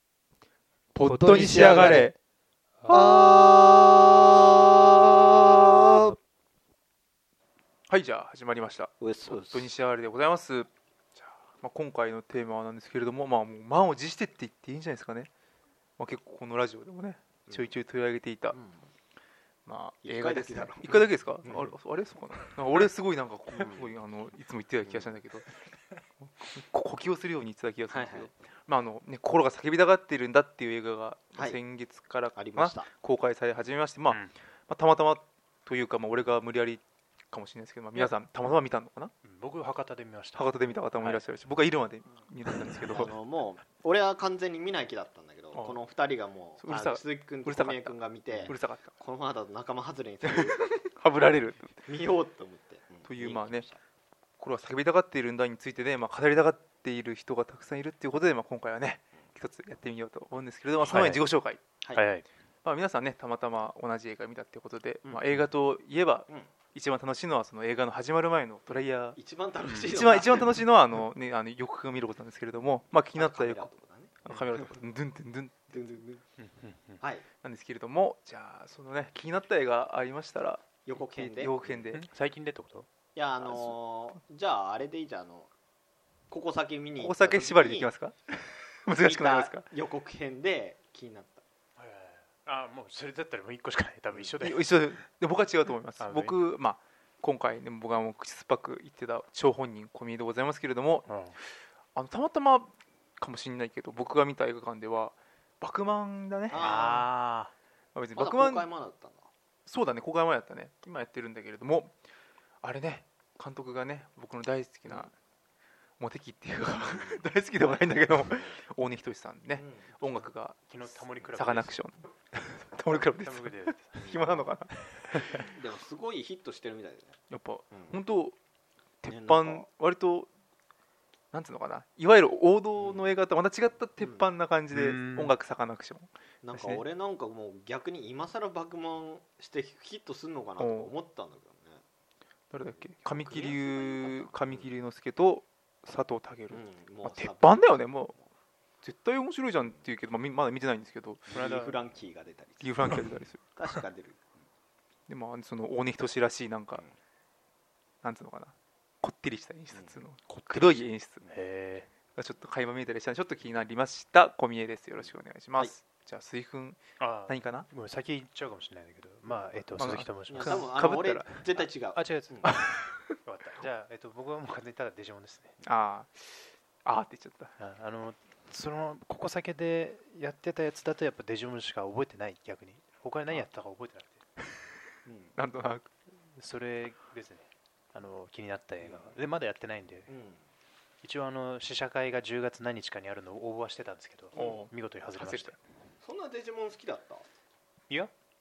ポットに仕上がれあーはいじゃあ始まりましたウエスポットに仕上がれでございますじゃあ、まあ、今回のテーマなんですけれども,、まあ、もう満を持してって言っていいんじゃないですかね、まあ、結構このラジオでもねちょいちょい取り上げていた、まあ、一映画回だでけすだねろ一回だけですか、うんあれあれそうかななんか俺すごいなんかこうすごいあのいつも言ってた気がしたんだけ どこ呼吸をするように言ってた気がするんですけど、はいまああのね、心が叫びたがっているんだっていう映画がはい先月からかな、ありました公開され始めまして、まあうんまあ、たまたまというか、まあ、俺が無理やりかもしれないですけど、まあ、皆さんたまたま見たのかなうん僕博多で見ました博多で見た方もいらっしゃるし、僕は入間で見たんですけどあのもう俺は完全に見ない気だったんだけどあこの二人がもそうううるさあの鈴木君うとるさか小った宮君が見てうるさかったこのままだと仲間外れにさ れるはぶられる見ようと思ってんというまあね見に行き心が叫びたがっているんだについてね、まあ、語りたがっている人がたくさんいるっていうことで、まあ、今回はね一つやってみようと思うんですけれども、その前にはい自己紹介、ましたはいはいはいまあ、皆さんねたまたま同じ映画見たっていうことで、うんまあ、映画といえば、うん一番楽しいのはその映画の始まる前のドライヤー一番楽しい一番一番し楽しいのはあの、ね、あの予告を見ることなんですけれども、まあ、気になった予告あのカメラとかドゥンドゥンドゥンうんうんうんはいなんですけれどもじゃあそのね気になった映画ありましたら予告編でい予告編でうん最近でってことやあのーじゃああれでいいじゃんあのここ先見にお酒縛りでいきますすか難しくなりますか予告編で気になったあもうそれだったらもう一個しかない多分一緒だよ一緒でで僕は違うと思いますあ上僕まあ今回ね僕はもう口酸っぱく言ってた張本人小見でございますけれどもうんあのたまたまかもしれないけど僕が見た映画館では「バクマン」だねああまあ別にまバだク公マン開前だったんだそうだね公開前だったね今やってるんだけれどもあれね監督がね僕の大好きなモテキっていうか 大好きでもないんだけども大根仁志さんね、音楽がー昨日タモリクラブサカナクション タモリクラブでタすモリクラブです暇なのかなでもすごいヒットしてるみたいだよねやっぱうん本当鉄なん板か割となんつうのかないわゆる王道の映画とまた違った鉄板な感じでうん音楽サカナクションなんか私ね俺なんかもう逆に今更バクマンしてヒットするのかなと思ったんだけどね誰だっけ神木隆神木隆之介と佐藤健、うんまあもう鉄板だよねも絶対面白いじゃんっていうけど、まあみ、まだ見てないんですけどリーフランキーが出たりリー・フランキーが出たりする確か出るでもあのその大根仁志らしいなんか、うんなんつうのかなこってりした演出っつうの、黒い演出へがちょっと垣間見えたりしたんでちょっと気になりました小見えですよろしくお願いします、じゃあ水君ーあー何かなごめん先言っちゃうかもしれないんだけどまあえっとまあ鈴木と申しいまやす多分あかのぶっ俺たら絶対違うあ違うやつうんよかったじゃあえっと僕はもう完全にただデジモンですねああああって言っちゃっああのそのここ酒でやってたやつだとやっぱデジモンしか覚えてない逆に他に何やったか覚えてなくてうんたなんとなくそれですねあの気になった映画でまだやってないんでうん一応あの試写会が10月何日かにあるのを応募はしてたんですけおど見事に外れましたそんなデジモン好きだったいや